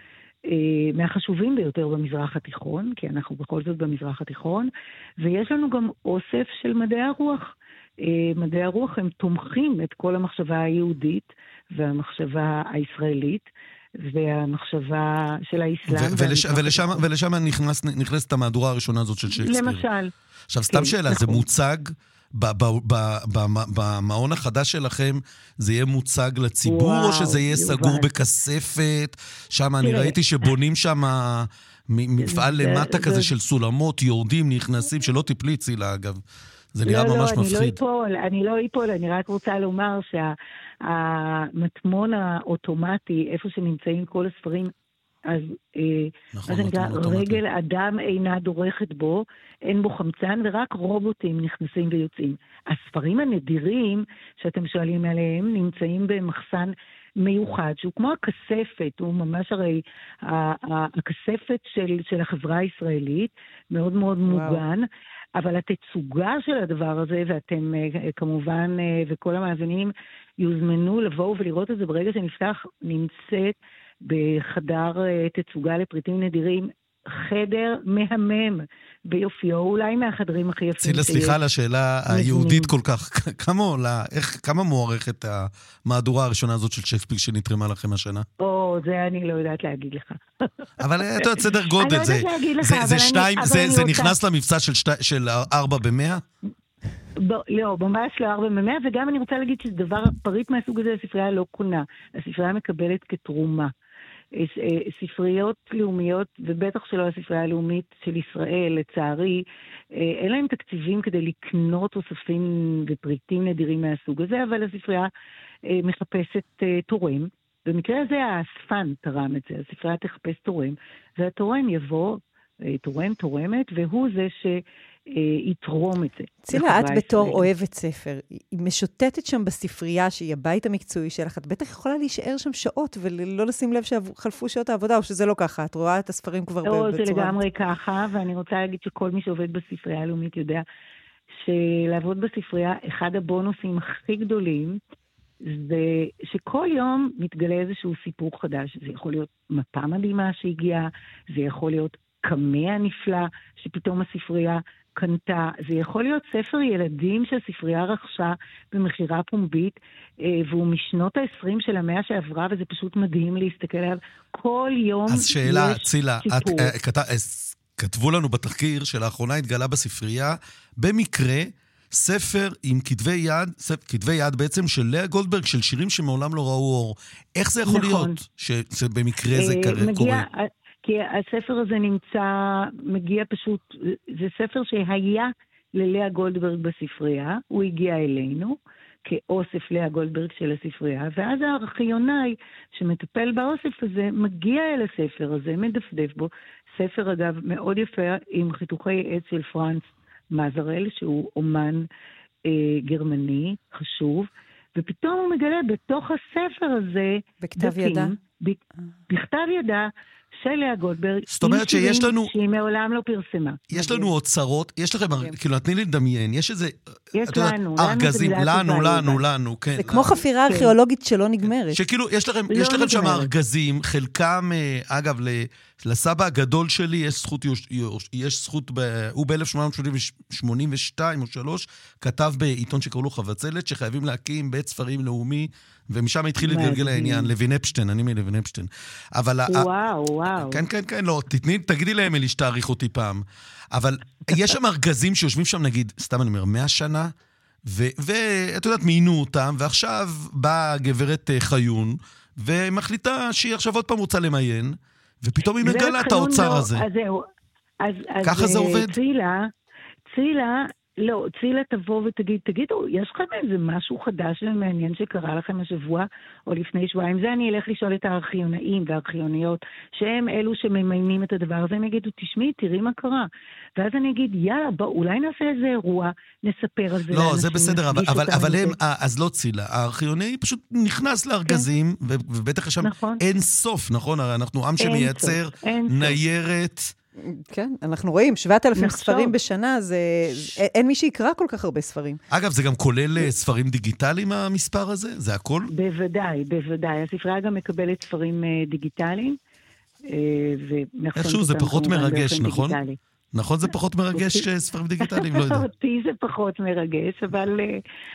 אה, מהחשובים ביותר במזרח התיכון, כי אנחנו בכל זאת במזרח התיכון, ויש לנו גם אוסף של מדעי הרוח. אה, מדעי הרוח הם תומכים את כל המחשבה היהודית והמחשבה הישראלית. והמחשבה של האסלאם. ולש, ולשם, ולשם נכנס, נכנסת המהדורה הראשונה הזאת של שייקספיר. למשל. עכשיו, סתם כן, שאלה, נכון. זה מוצג במעון החדש שלכם זה יהיה מוצג לציבור, וואו, או שזה יהיה סגור בכספת? שם אני ראיתי שבונים שם מפעל למטה כזה של סולמות, יורדים, נכנסים, שלא תיפלי צילה אגב. זה נראה לא, ממש לא, מפחיד. אני לא אפול, אני לא אפול, אני רק רוצה לומר שהמטמון האוטומטי, איפה שנמצאים כל הספרים, אז אה, נכון, מה שנקרא, רגל אדם אינה דורכת בו, אין בו חמצן, ורק רובוטים נכנסים ויוצאים. הספרים הנדירים שאתם שואלים עליהם נמצאים במחסן מיוחד, שהוא כמו הכספת, הוא ממש הרי הכספת של, של החברה הישראלית, מאוד מאוד וואו. מוגן. אבל התצוגה של הדבר הזה, ואתם אה, כמובן, אה, וכל המאזינים יוזמנו לבואו ולראות את זה ברגע שנפתח, נמצאת בחדר אה, תצוגה לפריטים נדירים, חדר מהמם ביופיו, אולי מהחדרים הכי יפים שיש. צילה, סליחה על השאלה היהודית כל כך. כמה עולה, איך, כמה מוערכת המהדורה הראשונה הזאת של שייקספיר שנתרמה לכם השנה? או, זה אני לא יודעת להגיד לך. אבל אתה יודעת, סדר גודל, זה, זה, זה שתיים, זה, זה נכנס למבצע של, שתי, של ארבע במאה? ב, לא, ממש לא ארבע במאה, וגם אני רוצה להגיד שזה דבר, פריט מהסוג הזה הספרייה לא קונה. הספרייה מקבלת כתרומה. אה, ספריות לאומיות, ובטח שלא הספרייה הלאומית של ישראל, לצערי, אה, אין להם תקציבים כדי לקנות אוספים ופריטים נדירים מהסוג הזה, אבל הספרייה אה, מחפשת אה, תורם. במקרה הזה האספן תרם את זה, הספרייה תחפש תורם, והתורם יבוא, תורם, תורמת, והוא זה ש... יתרום את זה. צילה, את בתור אוהבת ספר, היא משוטטת שם בספרייה, שהיא הבית המקצועי שלך, את בטח יכולה להישאר שם שעות ולא לשים לב שחלפו שעות העבודה, או שזה לא ככה, את רואה את הספרים כבר לא, בצורה... לא, זה לגמרי ככה, ואני רוצה להגיד שכל מי שעובד בספרייה הלאומית יודע שלעבוד בספרייה, אחד הבונוסים הכי גדולים, זה שכל יום מתגלה איזשהו סיפור חדש. זה יכול להיות מפה מדהימה שהגיעה, זה יכול להיות קמע נפלא שפתאום הספרייה קנתה, זה יכול להיות ספר ילדים שהספרייה רכשה במכירה פומבית, אה, והוא משנות ה-20 של המאה שעברה, וזה פשוט מדהים להסתכל עליו. כל יום אז שאלה, צילה, את, uh, כת, uh, כתבו לנו בתחקיר שלאחרונה התגלה בספרייה, במקרה, ספר עם כתבי יד, ספר, כתבי יד בעצם של לאה גולדברג, של שירים שמעולם לא ראו אור. איך זה יכול נכון. להיות שבמקרה זה קורה? מגיע, כי הספר הזה נמצא, מגיע פשוט, זה ספר שהיה ללאה גולדברג בספרייה, הוא הגיע אלינו. כאוסף לאה גולדברג של הספרייה, ואז הארכיונאי שמטפל באוסף הזה מגיע אל הספר הזה, מדפדף בו. ספר, אגב, מאוד יפה עם חיתוכי עץ של פרנץ מזרל, שהוא אומן אה, גרמני חשוב, ופתאום הוא מגלה בתוך הספר הזה... בכתב ידה? בכתב ידה של לאה גולדברג, זאת אומרת שיש לנו... שהיא מעולם לא פרסמה. יש לנו אוצרות, יש לכם, כן. כאילו, תני לי לדמיין, יש איזה... יש לנו, ארגזים, לנו, לנו, לנו, כן. זה כמו חפירה כן. ארכיאולוגית שלא נגמרת. שכאילו, יש לכם לא שם ארגזים, חלקם, אה, אגב, לסבא הגדול שלי יש זכות, יש זכות, ב, הוא ב-1882 או 3, כתב בעיתון שקראו לו חבצלת, שחייבים להקים בית ספרים לאומי, ומשם התחיל להתגלגל העניין, לוין אפשטיין, אני מלוין אפשטיין. אבל... וואו, וואו. כן, כן, כן, לא, תתני, תגידי לאמילי שתעריך אותי פעם. אבל יש שם ארגזים שיושבים שם, נגיד, סתם אני אומר, 100 שנה, ואת יודעת, מיינו אותם, ועכשיו באה גברת אה, חיון, ומחליטה שהיא עכשיו עוד פעם רוצה למיין. ופתאום היא מגלה את האוצר לא, הזה. אז זהו. אז, ככה אז זה עובד? צילה, צילה, לא, צילה תבוא ותגיד, תגידו, יש לכם איזה משהו חדש ומעניין שקרה לכם השבוע או לפני שבועיים? זה אני אלך לשאול את הארכיונאים והארכיוניות, שהם אלו שממיינים את הדבר הזה, הם יגידו, תשמעי, תראי מה קרה. ואז אני אגיד, יאללה, בוא, אולי נעשה איזה אירוע, נספר על זה. לא, זה בסדר, אבל, אבל, אבל הם, אה, אז לא צילה. הארכיוני פשוט נכנס לארגזים, כן. ובטח יש שם נכון. אין סוף, נכון? הרי אנחנו עם שמייצר ניירת. כן, אנחנו רואים, 7,000 ספרים בשנה, זה... אין מי שיקרא כל כך הרבה ספרים. אגב, זה גם כולל אה, ספרים דיגיטליים, המספר הזה? זה הכל? בוודאי, בוודאי. הספרייה גם מקבלת ספרים אה, דיגיטליים. איכשהו זה פחות מרגש, נכון? דיגיטלי. נכון זה פחות מרגש אה, ספרים דיגיטליים? לא יודע. אותי זה פחות מרגש, אבל, אה,